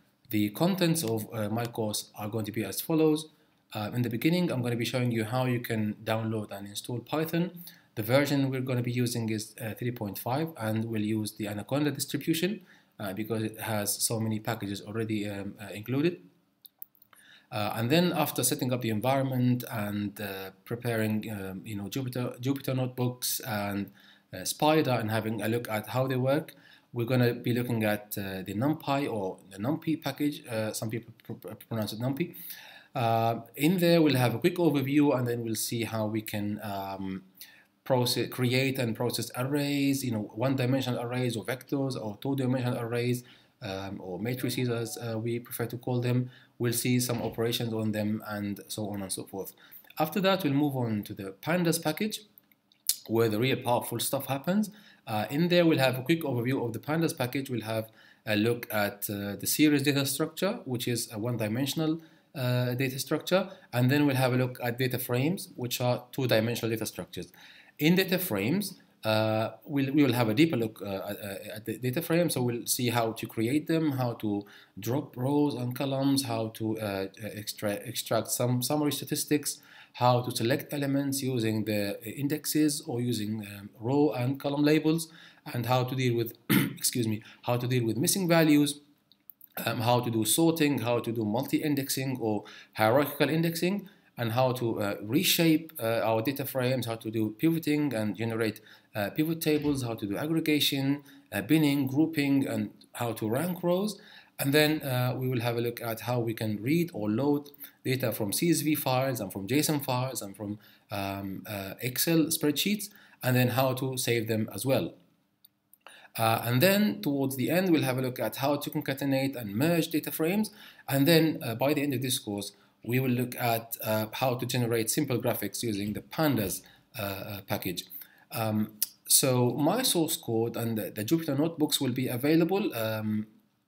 The contents of uh, my course are going to be as follows. Uh, in the beginning, I'm going to be showing you how you can download and install Python. The version we're going to be using is uh, 3.5 and we'll use the Anaconda distribution uh, because it has so many packages already um, uh, included. Uh, and then after setting up the environment and uh, preparing, um, you know, Jupyter, Jupyter notebooks and uh, Spyder and having a look at how they work, we're going to be looking at uh, the NumPy or the NumPy package. Uh, some people pr pronounce it NumPy. Uh, in there, we'll have a quick overview and then we'll see how we can um, process, create and process arrays, you know, one-dimensional arrays or vectors or two-dimensional arrays um, or matrices as uh, we prefer to call them. We'll see some operations on them and so on and so forth. After that, we'll move on to the pandas package where the real powerful stuff happens. Uh, in there, we'll have a quick overview of the pandas package. We'll have a look at uh, the series data structure, which is a one-dimensional uh, data structure, and then we'll have a look at data frames, which are two-dimensional data structures. In data frames, uh, we'll, we will have a deeper look uh, at, the data frame. So we'll see how to create them, how to drop rows and columns, how to uh, extract, extract some summary statistics, how to select elements using the indexes or using um, row and column labels, and how to deal with, excuse me, how to deal with missing values, um, how to do sorting, how to do multi-indexing or hierarchical indexing, and how to uh, reshape uh, our data frames, how to do pivoting and generate uh, pivot tables, how to do aggregation, uh, binning, grouping, and how to rank rows. And then uh, we will have a look at how we can read or load data from CSV files and from JSON files and from um, uh, Excel spreadsheets, and then how to save them as well. Uh, and then towards the end, we'll have a look at how to concatenate and merge data frames. And then uh, by the end of this course, we will look at uh, how to generate simple graphics using the pandas uh, uh, package. Um, so my source code and the, the, Jupyter notebooks will be available. Um,